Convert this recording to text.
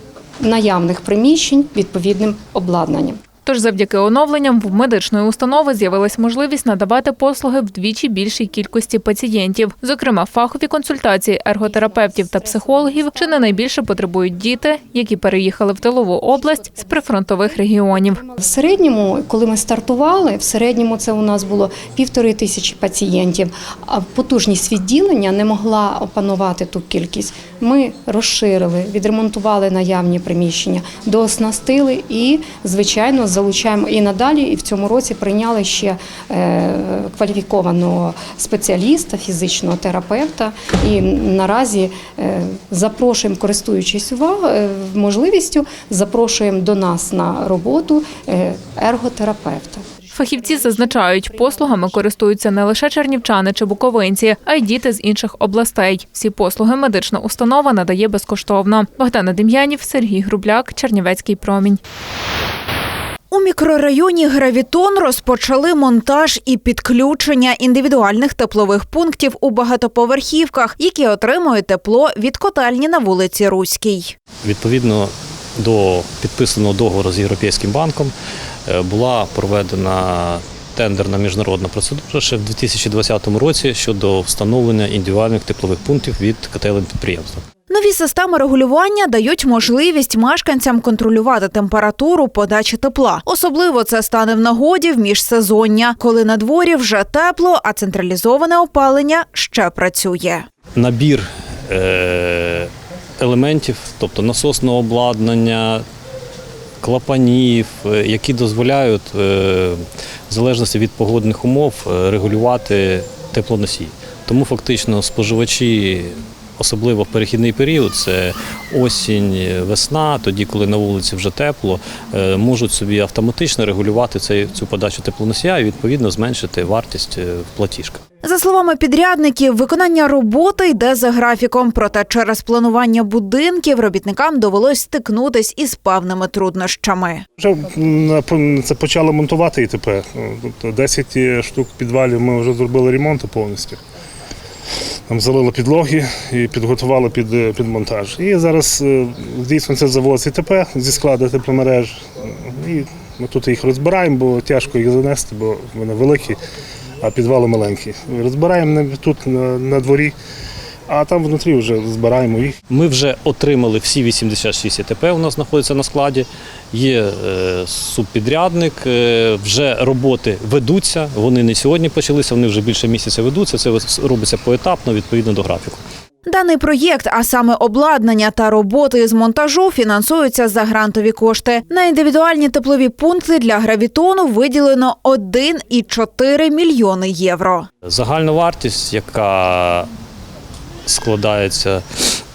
наявних приміщень відповідним обладнанням. Тож завдяки оновленням в медичної установи з'явилась можливість надавати послуги вдвічі більшій кількості пацієнтів. Зокрема, фахові консультації ерготерапевтів та психологів чи не найбільше потребують діти, які переїхали в тилову область з прифронтових регіонів. В середньому, коли ми стартували, в середньому це у нас було півтори тисячі пацієнтів. А потужність відділення не могла опанувати ту кількість. Ми розширили, відремонтували наявні приміщення, дооснастили і, звичайно, залучаємо і надалі. І в цьому році прийняли ще е, кваліфікованого спеціаліста, фізичного терапевта. І наразі е, запрошуємо, користуючись увагою, можливістю, запрошуємо до нас на роботу е, ерготерапевта. Фахівці зазначають, послугами користуються не лише чернівчани чи буковинці, а й діти з інших областей. Всі послуги медична установа надає безкоштовно. Богдана Дем'янів, Сергій Грубляк, Чернівецький промінь. У мікрорайоні Гравітон розпочали монтаж і підключення індивідуальних теплових пунктів у багатоповерхівках, які отримують тепло від котельні на вулиці Руській. Відповідно до підписаного договору з Європейським банком е, була проведена тендерна міжнародна процедура ще в 2020 році щодо встановлення індивідуальних теплових пунктів від котелень підприємства. Нові системи регулювання дають можливість мешканцям контролювати температуру подачі тепла. Особливо це стане в нагоді в міжсезоння, коли на дворі вже тепло, а централізоване опалення ще працює. Набір е, елементів, тобто насосного обладнання, клапанів, е, які дозволяють е, в залежності від погодних умов регулювати теплоносій. Тому фактично споживачі, особливо в перехідний період, це осінь, весна, тоді, коли на вулиці вже тепло, е, можуть собі автоматично регулювати цей- цю подачу теплоносія і відповідно зменшити вартість е, в платіжках. За словами підрядників, виконання роботи йде за графіком. Проте через планування будинків робітникам довелось стикнутись із певними труднощами. Вже це почали монтувати ІТП. Ну, Тобто 10 штук підвалів ми вже зробили ремонти повністю. Там залили підлоги і підготували під, е, під монтаж. І зараз це завоз ІТП зі складу тепломереж. І ми тут їх розбираємо, бо тяжко їх занести, бо вони великі, а підвали маленькі. Розбираємо тут на, на дворі, а там внутрі вже збираємо їх. Ми вже отримали всі 86 ІТП, у нас знаходиться на складі. Є е, субпідрядник, е, вже роботи ведуться. Вони не сьогодні почалися, вони вже більше місяця ведуться. Це робиться поетапно, відповідно до графіку. Даний проєкт, а саме обладнання та роботи з монтажу, фінансуються за грантові кошти. На індивідуальні теплові пункти для гравітону виділено 1,4 мільйони євро. Загальна вартість, яка складається